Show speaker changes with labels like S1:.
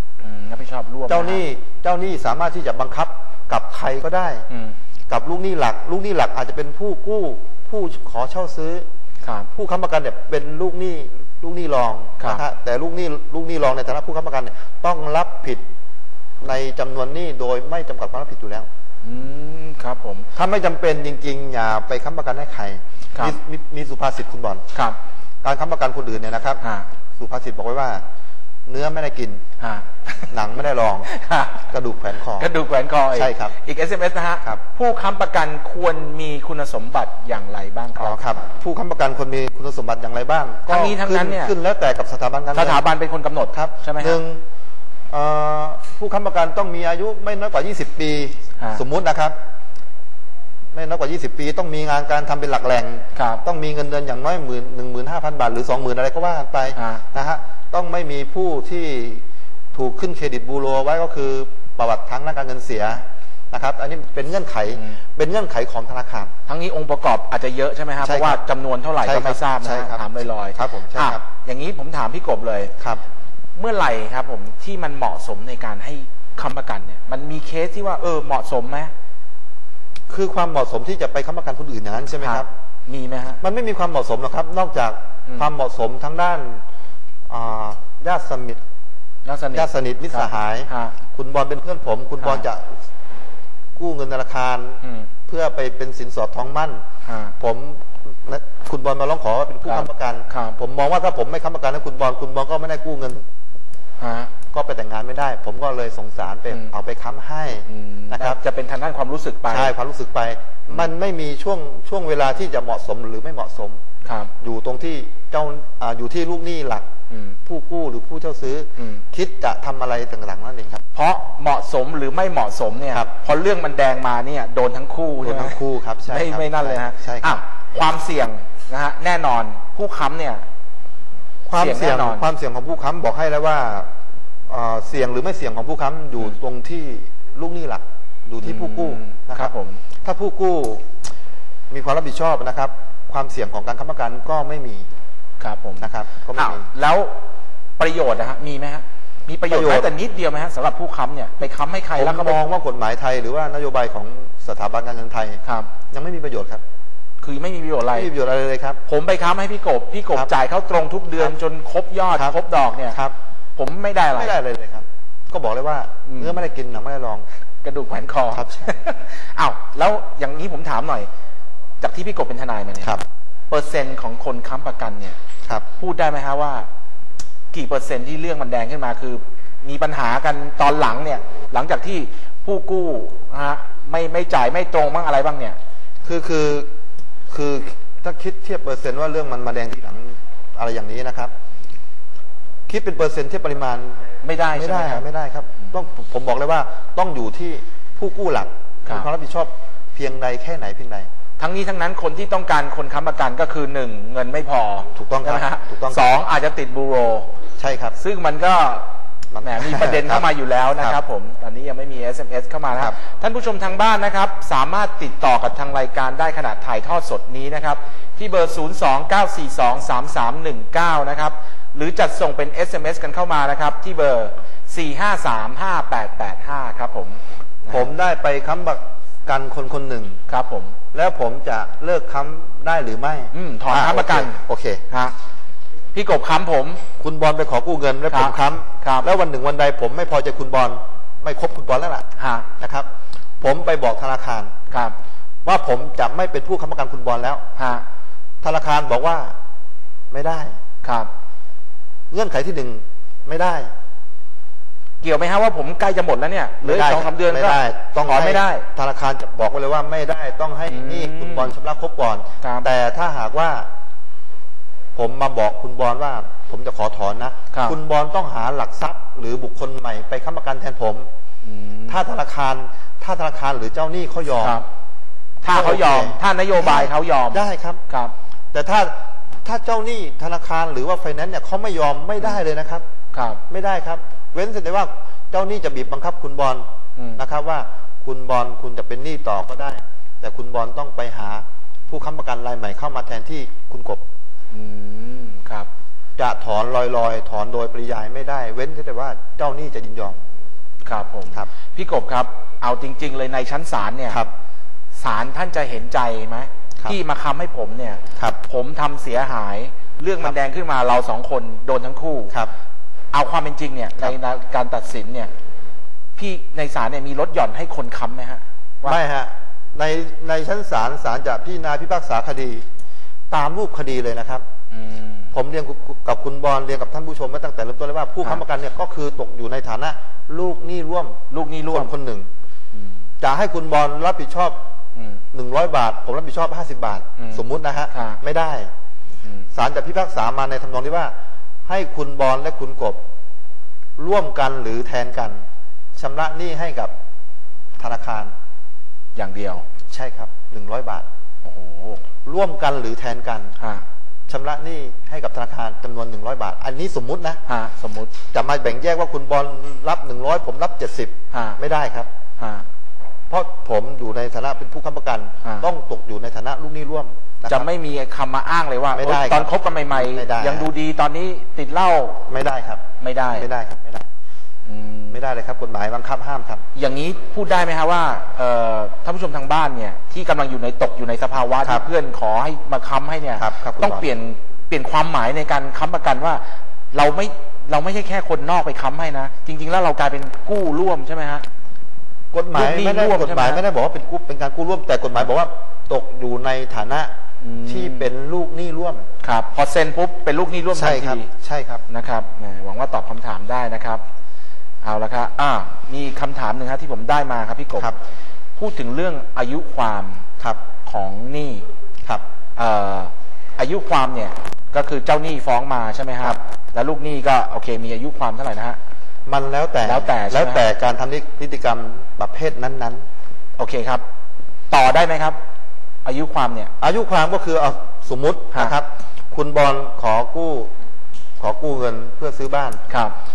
S1: อืมรับผิดชอบร่วม
S2: เจ้าหนี้เจ้าหนี้สามารถที่จะบังคับกับใครก็ได้
S1: อืม
S2: กับลูกหนี้หลัก ลูกหนี้หลักอาจจะเป็นผู้กู้ผู้ขอเช่าซื้อ
S1: ครับ
S2: ผู้ค้ำประกันเนี่ยเป็นลูกหนี้ลูกหนี้รอง
S1: ครับ
S2: นะฮะแต่ลูกหนี้ลูกหนี้รองในฐานะผู้ค้ำประกันเนี่ยต้องรับผิดในจำนวนหนี้โดยไม่จำกัดความรับผิดอยู่แล้ว
S1: อืม ครับผม
S2: ถ้าไม่จำเป็นจริงๆ อย่าไปค้ำประกันให้ใคร
S1: ครับ
S2: มีมีมีสุภาษิตคุณบอล
S1: ครับ
S2: การค้ำประกันคนอื่นเนี่ยนะครับ
S1: ฮะ
S2: สุภาษิตบอกไว้ว่า เนื้อไม่ได้กิน
S1: ฮะ
S2: หนังไม่ได้ลอง
S1: ฮะ
S2: กระดูกแขวนคอ
S1: กระดูกแขวนคออีก
S2: ใช่ครับ
S1: อีก SMS นะฮะ
S2: ครับ
S1: ผู้ค้ำประกันควรมีคุณสมบัติอย่างไรบ้างค
S2: อ๋
S1: รั
S2: อบครับ ผู้ค้ำประกันคนมีคุณสมบัติอย่างไรบ้าง
S1: ทั้งนี้ทั้งนั้นเนี่ย
S2: ขึ้นแล้วแต่กับสถาบันการ
S1: ส
S2: เงิน
S1: ถาบันเป็นคนกำหนด
S2: ครับ
S1: ใช่ไหม
S2: ห
S1: ฮะ
S2: นึ่งเอ่อผู้ค้ำประกันต้องมีอายุไม่น้อยกว่า 20 ปี
S1: ฮะ
S2: สมมุตินะครับ ไม่น้อยกว่า 20 ปี ต้องมีงานการทำเป็นหลักแหล่ง
S1: ครับ
S2: ต้องมีเงินเดือนอย่างน้อยหมื่นหนึ่งหมื่นห้าพันบาท หรือสองหมื่นอะไรก็ว่ากันไป
S1: ฮะ
S2: นะฮะต้องไม่มีผู้ที่ถูกขึ้นเครดิตบูโรไว้ก็คือประวัติทางด้านการเงินเสียนะครับ อันนี้เป็นเงื่อนไข
S1: อืม
S2: เป็นเงื่อนไขของธนาคาร
S1: ทั้งนี้องค์ประกอบอาจจะเยอะใช่ไหมครับ
S2: ใช่
S1: เพ
S2: ครับ
S1: ราะว่าจำนวนเท่าไหร่
S2: ใช่
S1: ก็
S2: ครับ
S1: ไม่ทราบนะ
S2: ใช่
S1: ฮะ
S2: ครับ
S1: ถามลอยๆ
S2: ครับผมใช่ครับ
S1: อะอย่างนี้ผมถามพี่กบเลย
S2: ครับ
S1: เมื่อไหร่ครับผมที่มันเหมาะสมในการให้ค้ำประกันเนี่ย มันมีเคสที่ว่าเออเหมาะสมไหม
S2: คือความเหมาะสมที่จะไปค้ำประกันคนอื่นอย่างนั้นใช่ไหมครับ
S1: มีไหมฮะ
S2: มันไม่มีความเหมาะสมหรอกครับ นอกจาก
S1: อืม
S2: ความเหมาะสมทั้งด้านอ่าญาติสนิท
S1: ญาติสนิท
S2: ญาติสนิทมิตรสหาย
S1: ฮะ
S2: คุณบอลเป็นเพื่อนผม คุณบอล
S1: ฮะ
S2: จะกู้เงินธนาคาร
S1: อืม
S2: เพื่อไปเป็นสินสอดทองมั่น
S1: ฮะ
S2: ผมนะคุณบอลมาร้องขอว่าเป็นผู้
S1: ครับ
S2: ค้ำประกัน
S1: ครับ
S2: ผมมองว่าถ้าผมไม่ค้ำประกันให้คุณบอลคุณบอลก็ไม่ได้กู้เงิน
S1: ฮะ
S2: ก็ไปแต่งงานไม่ได้ ผมก็เลยสงสารไป
S1: อืม
S2: เอาไปค้ำให้
S1: อืม
S2: นะครับ
S1: จะเป็นทางด้านความรู้สึกไป
S2: ใช่ความรู้สึกไป มันไม่มีช่วงช่วงเวลาที่จะเหมาะสมหรือไม่เหมาะสม
S1: ครับ
S2: อยู่ตรงที่เจ้าอาอยู่ที่ลูกหนี้หลัก
S1: อืม
S2: ผู้กู้หรือผู้เช่าซื้ออ
S1: ม
S2: คิดจะทำอะไรต่างๆนั่นเองครับ
S1: เพราะเหมาะสมหรือไม่เหมาะสมเนี่ย
S2: ครับ
S1: พอเรื่องมันแดงมาเนี่ยโดนทั้งคู่
S2: โด
S1: ใช่
S2: น
S1: ไหม
S2: ทั้งคู่ครับใช่
S1: ไม่
S2: ครับ
S1: ไม่นั่นเลยฮะ
S2: ใช่ค
S1: อะ
S2: รับ
S1: ความเสี่ยงนะฮะแน่นอนผู้ค้ำเนี่ย
S2: ความ
S1: เสี่
S2: เสี่
S1: ย
S2: ย
S1: ง
S2: ง
S1: แน่นอน
S2: ความเสี่ยงของผู้ค้ำบอกให้แล้วว่า เอ่อเสี่ยงหรือไม่เสี่ยงของผู้ค้ำอยู่
S1: อืม
S2: ตรงที่ลูกหนี้หลักอยู่ที่ผู้กู้
S1: อืม
S2: นะค
S1: ครั
S2: รับบ
S1: ผม
S2: ถ้าผู้กู้มีความรับผิดชอบนะครับ ความเสี่ยงของการค้ำประกันก็ไม่มี
S1: ครับผม
S2: นะครับ ก็ไม่
S1: อ้าว
S2: มี
S1: แล้วประโยชน์นะฮะมีไหมฮะมีประโยชน์
S2: ประโยชน์
S1: แม้แต่นิดเดียวไหมฮะสำหรับผู้ค้ำเนี่ยไปค้ำให้ใคร
S2: ผม
S1: แล้วเขา
S2: มองว่ากฎหมายไทย หรือว่านโยบายของสถาบันการเงินไทย
S1: ครับ
S2: ยังไม่มีประโยชน์ครับ
S1: คือไม่มีประโยชน์อะไร
S2: ไม่มีประโยชน์อะไรเลยครับ
S1: ผมไปค้ำให้พี่กบ พี่กบ
S2: ครับ
S1: จ่ายเข้าตรงทุกเดือน
S2: ครับ
S1: จนครบยอด
S2: ครับ
S1: ครบดอกเนี่ย
S2: ครับ
S1: ผมไม่ได้อะไร
S2: ไม่ได้เลยเลยครับ ก็บอกเลยว่า
S1: อืม
S2: เนื้อไม่ได้กินหนังไม่ได้ลอง
S1: กระดูกแขวนคอ
S2: ครับใช่
S1: อ้าวแล้วอย่างนี้ผมถามหน่อย จากที่พี่กบเป็นทนายมาเนี่ย
S2: ครับ
S1: เปอร์เซ็นต์ของคนค้ำประกันเนี่ย
S2: ครับ
S1: พูดได้ไหมฮะว่า กี่เปอร์เซ็นต์ที่เรื่องมันแดงขึ้นมาคือ มีปัญหากันตอนหลังเนี่ย หลังจากที่ผู้กู้นะฮะไม่ไม่จ่ายไม่ตรงบ้างอะไรบ้างเนี่ย
S2: คือคือคือถ้าคิดเทียบเปอร์เซ็นต์ว่าเรื่องมันมาแดงทีหลังอะไรอย่างนี้นะครับ คิดเป็นเปอร์เซ็นต์เทียบปริมาณ
S1: ไม่ได้
S2: ไม่
S1: ใช่ไห
S2: ได้
S1: มค
S2: ค
S1: รั
S2: รั
S1: บบ
S2: ไม่ได้ครับ ต้องผมบอกเลยว่าต้องอยู่ที่ผู้กู้หลัก
S1: ครับ
S2: มีความรับผิดชอบเพียงใดแค่ไหนเพียงใด
S1: ทั้งนี้ทั้งนั้นคนที่ต้องการคนค้ำประกันก็คือหนึ่งเงินไม่พอ
S2: ถูกต้องครับ
S1: ใช่ไหมฮะ
S2: ถูกต้องครับ
S1: สองอาจจะติดบูโร
S2: ใช่ครับ
S1: ซึ่งมันก็
S2: มัน
S1: แหมมีประเด็น
S2: ครับ
S1: เข้ามาอยู่แล้วนะค
S2: ครั
S1: รับบผมตอนนี้ยังไม่มี SMS เข้ามานะค
S2: ครั
S1: รับบท่านผู้ชมทางบ้านนะครับ สามารถติดต่อกับทางรายการได้ขณะถ่ายทอดสดนี้นะครับ ที่เบอร์ 029423319 นะครับ หรือจัดส่งเป็น SMS กันเข้ามานะครับ ที่เบอร์ 4535885 ครับผม
S2: ผมได้ไปค้ำประกันคนคนหนึ่ง
S1: ครับผม
S2: แล้วผมจะเลิกค้ำได้หรือไม่
S1: อืมถอนค้ำประกัน
S2: โอเคโอเค
S1: ฮะ พี่กบค้ำผม
S2: คุณบอลไปขอกู้เงินแล้วผม
S1: ครับ
S2: ค้
S1: ครับำ
S2: แล้ววันหนึ่งวันใดผมไม่พอใจคุณบอลไม่คบคุณบอลแล้วล่ะ
S1: ฮะ
S2: นะครับ ผมไปบอกธนาคาร
S1: ครับ
S2: ว่าผมจะไม่เป็นผู้ค้ำประกันคุณบอลแล้ว
S1: ฮะ
S2: ธนาคารบอกว่าไม่ได้
S1: ครับ
S2: เงื่อนไขที่หนึ่งไม่ได้
S1: เกี่ยวไหมฮะว่าผมใกล้จะหมดแล้วเนี่ยเหลืออีกสองสามเดือน
S2: ไม่
S1: ก็
S2: ได้ต้อง
S1: ถอน
S2: ให้
S1: ไม่ได้
S2: ธนาคารจะบอกไว้เลยว่าไม่ได้ต้องให้
S1: อืม
S2: หนี่คุณบอลชำระครบก่อน
S1: ครับ
S2: แต่ถ้าหากว่า ผมมาบอกคุณบอลว่า ผมจะขอถอนนะครับณบอลต้องหาหลักทรัพย์ หรือบุคคลใหม่ไปค้ำประกันแทนผม
S1: อืม
S2: ถ้าธนาคาร ถ้าธนาคารหรือเจ้าหนี้เขายอม
S1: ครับถ้าเขายอม
S2: โอเค
S1: ถ้านโยบายเขายอม
S2: ได้ครับ
S1: ครับ
S2: แต่ถ้าถ้าเจ้าหนี้ธนาคารหรือว่าไฟแนนซ์เนี่ยเขาไม่ยอมไม่ได้เลยนะครับ
S1: ครับ
S2: ไม่ได้ครับ เว้นแต่ว่าเจ้าหนี้จะบีบบังคับคุณบอล
S1: อืม
S2: นะครับว่าคุณบอลคุณจะเป็นหนี้ต่อก็ได้ แต่คุณบอลต้องไปหาผู้ค้ำประกันรายใหม่เข้ามาแทนที่คุณกบ
S1: อืมครับ
S2: จะถอนลอยๆ ถอนโดยปริยายไม่ได้ เว้นแต่ว่าเจ้าหนี้จะยินยอม
S1: ครับผม
S2: ครับ
S1: พี่กบครับ เอาจริง ๆ เลยในชั้นศาลเนี่ย
S2: ครับ
S1: ศาลท่านจะเห็นใจไหม
S2: ครับ
S1: ที่มาค้ำให้ผมเนี่ย
S2: ครับ
S1: ผมทำเสียหาย เรื่อง
S2: ครั
S1: มัน
S2: บ
S1: แดงขึ้นมาเราสองคนโดนทั้งคู่
S2: ครับ
S1: เอาความเป็นจริงเนี่ย
S2: ค
S1: ใน
S2: รับ
S1: การตัดสินเนี่ย พี่ในศาลเนี่ยมีลดหย่อนให้คนค้ำไหมฮะว่า
S2: ไม่ฮะในในชั้นศาลศาลจะพิจารณาพิพากษาคดี ตามรูปคดีเลยนะครับ
S1: อืม
S2: ผมเรียนกับคุณบอลเรียนกับท่านผู้ชมมาตั้งแต่เริ่มต้นเลยว่าผู้
S1: ครับ
S2: ค้ำประกันเนี่ยก็คือตกอยู่ในฐานะลูกหนี้ร่วม
S1: ลูกหนี้ร่ว
S2: ค
S1: ม
S2: นคนหนึ่ง
S1: อืม
S2: จะให้คุณบอลรับผิดชอบ
S1: อืม
S2: หนึ่งร้อยบาท ผมรับผิดชอบห้าสิบาท
S1: อืม
S2: สมมุตินะฮะ
S1: ครับ
S2: ไม่ได้
S1: อืม
S2: ศาลจะพิพากษามาในทำนองที่ว่า ให้คุณบอลและคุณกบ ร่วมกันหรือแทนกันชำระหนี้ให้กับธนาคาร
S1: อย่างเดียว
S2: ใช่ครับหนึ่งร้อยบาท
S1: โอ้โห
S2: ร่วมกันหรือแทนกัน
S1: ฮะ
S2: ชำระหนี้ให้กับธนาคารจำนวนหนึ่งร้อยบาท อันนี้สมมุตินะ
S1: ฮะสมมุติ
S2: จะมาแบ่งแยกว่าคุณบอลรับหนึ่งร้อยผมรับเจ็ดสิบ
S1: ฮะ
S2: ไม่ได้ครับ
S1: ฮะ
S2: เพราะผมอยู่ในฐานะเป็นผู้ค้ำประกัน
S1: อ่า
S2: ต้องตกอยู่ในฐานะลูกหนี้ร่วมนค
S1: จะ
S2: รับ
S1: ไม่มีคำมาอ้างเลยว่า
S2: ไม่ได้
S1: โอ๊ย
S2: ครับ
S1: ตอนคบกันใหม่
S2: ไม่ได้
S1: ๆยังดูดีตอนนี้ติดเหล้า
S2: ไม่ได้ครับ
S1: ไม่ได้
S2: ไม่ได้ครับไม่ได้
S1: อืม
S2: ไม่ได้เลยครับกฎหมายบังคับห้ามครับ
S1: อย่างนี้พูดได้ไหมฮะว่าเอ่อท่านผู้ชมทางบ้านเนี่ยที่กำลังอยู่ในตกอยู่ในสภาวะ
S2: ครั
S1: ที่
S2: บ
S1: เพื่อนขอให้มาค้ำให้เนี่ย
S2: ครับครับคุณ
S1: ต้อง
S2: บอล
S1: เปลี่ยนเปลี่ยนความหมายในการค้ำประกันว่า เราไม่เราไม่ใช่แค่คนนอกไปค้ำให้นะ จริง ๆ แล้วเรากลายเป็นกู้ร่วมใช่ไหมฮะ
S2: กฎหมาย
S1: ลูกหนี้
S2: ไม่ได้
S1: ร่วม
S2: กฎหมาย
S1: ใช่ไหม
S2: ไม่ได้บอกว่าเป็นกู้เป็นการกู้ร่วมแต่กฎหมายบอกว่าตกอยู่ในฐานะ
S1: อืม
S2: ที่เป็นลูกหนี้ร่วม
S1: ครับพอเซ็นปุ๊บเป็นลูกหนี้ร่วมทั
S2: ใช่
S1: น
S2: ครับ
S1: ที
S2: ใช่ครับ
S1: นะครับแหมหวังว่าตอบคำถามได้นะครับ เอาละครับอ่ามีคำถามหนึ่งครับที่ผมได้มาครับพี่กบ
S2: ครับ
S1: พูดถึงเรื่องอายุความ
S2: ครับ
S1: ของหนี้
S2: ครับ
S1: เอ่ออายุความเนี่ยก็คือเจ้าหนี้ฟ้องมาใช่ไหมค
S2: ครั
S1: รับ
S2: บ
S1: แล้วลูกหนี้ก็โอเค มีอายุความเท่าไหร่นะฮะ
S2: มันแล้วแต่
S1: แล้วแต่ใช่ไหม
S2: แล้วแต่การทำนิติกรรมประเภทนั้น
S1: โอเคครับ ต่อได้ไหมครับ อายุความเนี่ย
S2: ๆ อายุความก็คือเอาสมมุติ
S1: ฮะ
S2: นะครับ คุณบอลขอกู้ ขอกู้เงินเพื่อซื้อบ้าน
S1: ครับ